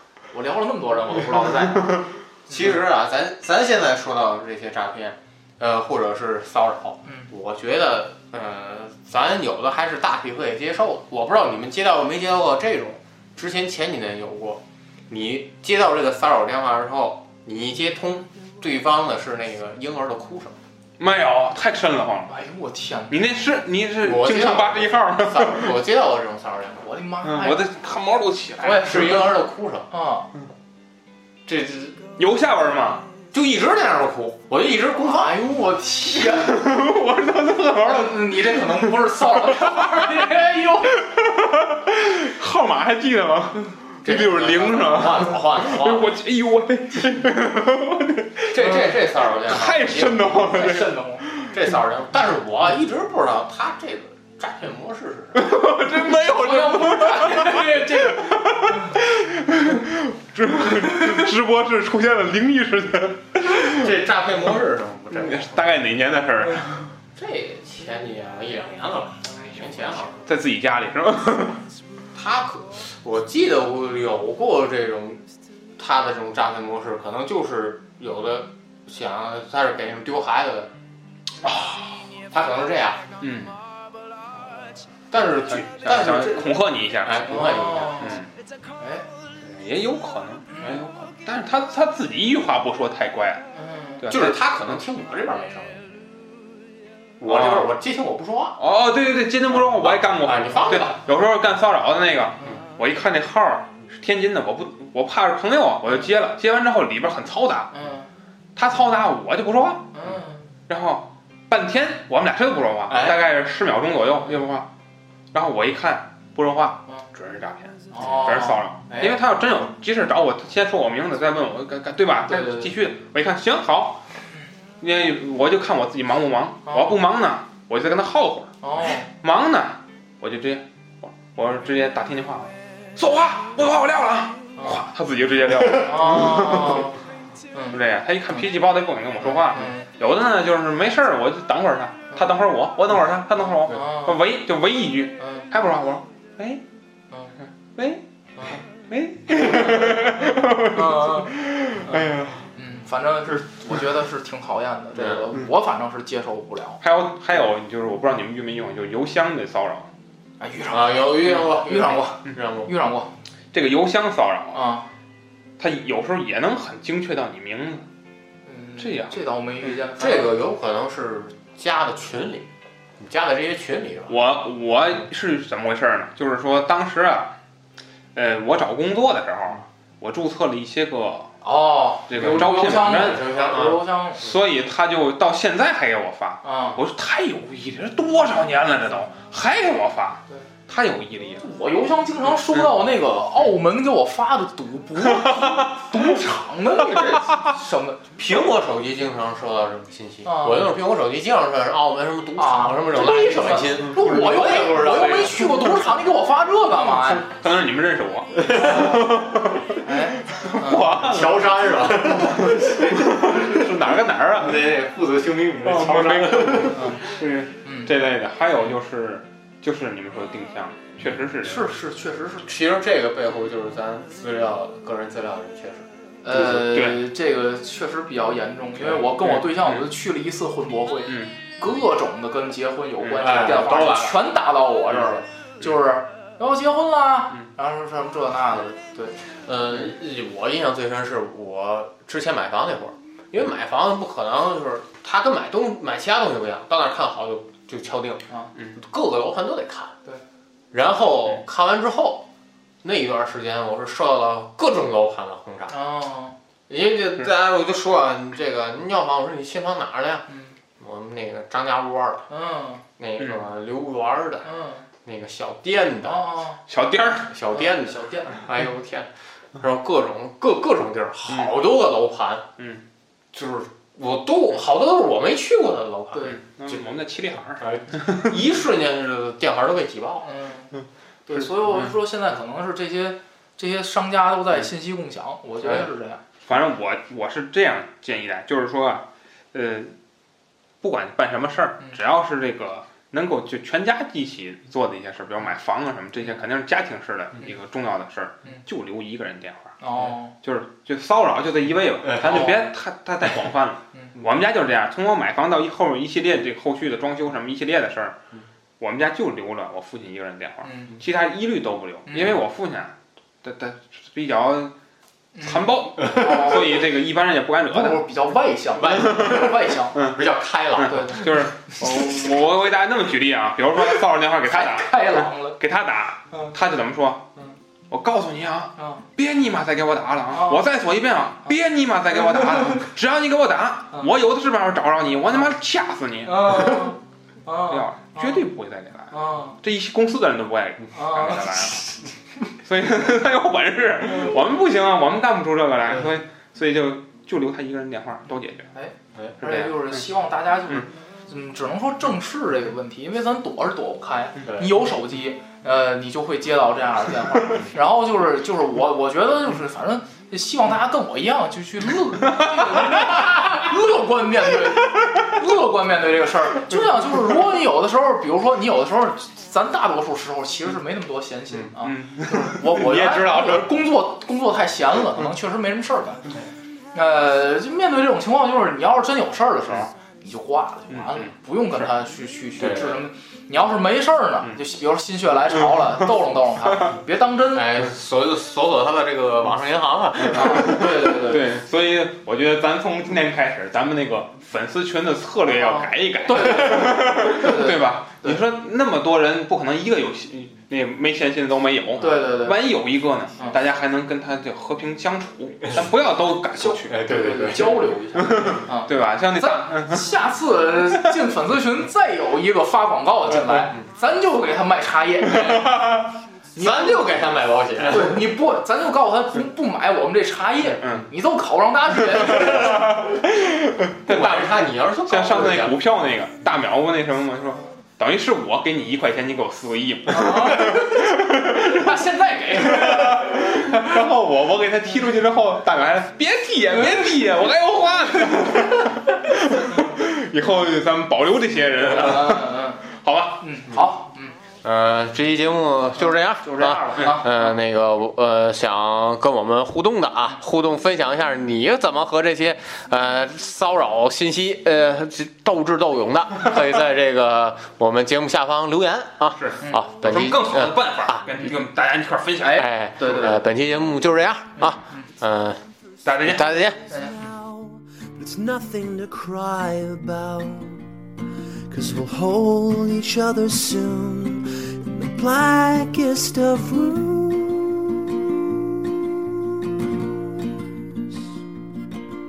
我聊了那么多人，我都不知道他在哪儿。 其实啊，咱咱现在说到这些诈骗，呃，或者是骚扰，嗯我觉得，嗯、咱有的还是大体会接受的。我不知道你们接到过没接到过这种，之前前几年有过，你接到这个骚扰电话之后，你一接通，对方的是那个婴儿的哭声。没有，太瘆得慌了。哎呦，我天，你那是你是我京知道城八十一号吗？骚我接到过这种骚扰电话，我的妈哎嗯，呀！我的汗毛都起来哎我了。也是婴儿的哭声，啊，这这有下文吗？就一直在那儿哭，我就一直哭哎呦，我天！我说他乐呵了，你这可能不是骚扰电话，你这哎呦，号码还记得吗？这六是零是吧？换了换了哎换呦了， 我哎呦我这这这这骚扰电话太瘆得慌了，太这瘆得慌。这骚扰电话，但是我一直不知道他这个诈骗模式是什么。我真没有我要不知道这个，直直播室出现了灵异事件，这诈骗模式是什么？这 大概哪年的事儿？啊这前几年了一两年了吧，一年前好像。在自己家里是吧？他可我记得我有过这种他的这种诈骗模式，可能就是有的想他是给人丢孩子的，他可能是这样。嗯，但是据但想是这恐吓你一下，哎，不会有的。嗯，哎，也有可能，也有可能，但是他他自己一句话不说太乖了，嗯，对吧就是他可能听我这边没声音，我这边我接听我不说话，哦，对对哎对，接听不说话我也干过啊，你放对吧。，有时候干骚扰的那个嗯，我一看这号儿是天津的，我不我怕是朋友啊，我就接了。接完之后里边很嘈杂，嗯他嘈杂我就不说话，嗯，然后半天我们俩谁都不说话，哎大概是十秒钟左右，对不话。然后我一看不说话嗯，准是诈骗，哦，准是骚扰。哎因为他要真有急事找我，他先说我名字，再问我干干对吧？对对再对继续。我一看行好，因为我就看我自己忙不忙。哦我要不忙呢，我就再跟他耗会儿。哦，忙呢，我就直接，我我直接打听电话，说话，我把我撂了啊，哦，咵，他自己就直接撂了，哦，是嗯这样。他一看脾气暴，他也不敢跟我说话。嗯，有的呢，就是没事儿，我就等会儿他，他等会儿我，我等会儿他，他等会儿我，哦，围就围一句，嗯还不说话，我说，喂嗯，喂喂，啊 嗯哎呀，嗯，反正是我觉得是挺考验的，这个我反正是接受不了。还有还有就是我不知道你们用没用，就是邮箱的骚扰，啊，遇上啊，有遇上过，遇上过，遇上过。遇上过这个邮箱骚扰，啊，它有时候也能很精确到你名字，嗯，这样这倒没遇见，这个有可能是加的群里，你加的这些群里吧。我我是怎么回事呢？就是说当时啊，呃，我找工作的时候，我注册了一些个，哦，这个留招聘邮箱网站留邮箱，留邮箱所以他就到现在还给我发。啊，我说太有毅力，这多少年了，这都还给我发对，太有毅力了。我邮箱经常收到那个澳门给我发的赌博赌场的那个什么苹果手机经常收到这种信息，啊我用苹果手机经常收到澳门什么赌场啊哦什么这种垃为圾什么短信，不，我又没不知道我又没去过赌场，你给我发这干嘛呀？当然你们认识我，哎，我乔杉 是吧？是哪儿跟哪儿啊？那父子兄弟五 乔杉，嗯，这类的，还有就是就是你们说的定向，确实是这样是是，确实是。其实这个背后就是咱资料、个人资料的缺失。呃对，这个确实比较严重，因为我跟我对象，我就去了一次婚博会，嗯各种的跟结婚有关系嗯的哎电话都来了全打到我这儿了，就是要结婚啦嗯，然后什么这那的，对，呃，我印象最深是我之前买房那会儿，因为买房不可能就是他跟买东买其他东西不一样，到那儿看好就就敲定啊，嗯，各个楼盘都得看，对，然后看完之后，那一段时间我是受到了各种楼盘的轰炸，哦，因为嗯这大家我就说啊，你这个你要房，我说你新房哪儿的呀？嗯我们那个张家窝的，嗯那个刘园的，嗯，那个小店的，哦，小颠儿，小店的，嗯小店，哎呦我天，然后各种各各种地儿，好多个楼盘，嗯，就是我都好多都是我没去过的楼盘，对，嗯我们的七里行儿，一瞬间这电话都被挤爆了。嗯，嗯对，所以我说现在可能是这些这些商家都在信息共享，我觉得是这样。反正我我是这样建议的，就是说啊，呃，不管办什么事儿嗯，只要是这个能够就全家一起做的一些事儿，比如买房啊什么，这些肯定是家庭式的嗯一个重要的事儿嗯，就留一个人电话，哦，就是就骚扰就这一位吧哎，咱就别太太太广泛了嗯。我们家就是这样，从我买房到一后面一系列这个后续的装修什么一系列的事儿嗯，我们家就留了我父亲一个人电话，嗯，其他一律都不留，嗯因为我父亲啊，他他比较嗯残暴。所以这个一般人也不敢惹不他。不比较外向，外 外向，嗯比较开 朗，对，就是我我我给大家那么举例啊，比如说骚扰电话给他打，开朗了，给他打嗯，他就怎么说嗯？我告诉你啊，嗯别尼玛再给我打了啊！哦我再说一遍啊，别尼玛再给我打了！ 只要你给我打，嗯我有的是办法找着你，我他妈掐死你！啊哎啊呦，绝对不会再给来，啊这一公司的人都不爱敢给他啊！来 了。所以 他有本事，嗯我们不行啊，我们干不出这个来，所以所以就就留他一个人电话都解决。哎哎是而这且样，就是希望大家就是，嗯，只能说正视这个问题，因为咱躲是躲不开，嗯你有手机，呃，你就会接到这样的 电话。然后就是就是我，我觉得就是反正希望大家跟我一样，就去乐乐观面对，乐观面对这个事儿。就像就是，如果你有的时候，比如说你有的时候，咱大多数时候其实是没那么多闲心啊。嗯，我我 你也原来知道我工作工作太闲了，可能确实没什么事儿干。呃，就面对这种情况，就是你要是真有事儿的时候，你就挂了就完了嗯嗯，不用跟他去去去对治什么。你要是没事儿呢，就比如说心血来潮了，逗弄逗弄他，别当真。啊哎，搜搜索他的这个网上银行啊，对对对对对，所以我觉得咱从今天开始，咱们那个粉丝群的策略要改一改，对对对吧？对你说那么多人，不可能一个有闲那没闲心的都没有，对对对万一有一个呢嗯，大家还能跟他就和平相处，咱不要都赶出去，哎，对对对，交流一下。对吧？像那 大下次进粉丝群再有一个发广告进来，咱就给他卖茶叶。咱就给他买保险，对，你不，咱就告诉他不不买我们这茶叶，嗯，你都考上大学，不管是他，你要是说像上次那个，股票那个大苗不那什么嘛，说等于是我给你一块钱，你给我四个亿嘛，那现在给。 然后我我给他踢出去之后，大表还别踢呀，别踢呀，我还要花 呢。以后咱们保留这些人啊，嗯好吧？嗯嗯，好，嗯，呃，这期节目就是这样，就这样吧啊。呃，那个我呃，想跟我们互动的啊，互动分享一下你怎么和这些呃骚扰信息呃斗智斗勇的，可以在这个我们节目下方留言啊。是好，本有什期么更好的嗯办法跟跟大家一块儿分享？哎，哎，对对对呃，本期节目就是这样啊，嗯，大家再见。大家再见。 now, but it's nothing to cry about. Cause we'll hold each other soon in the blackest of rooms.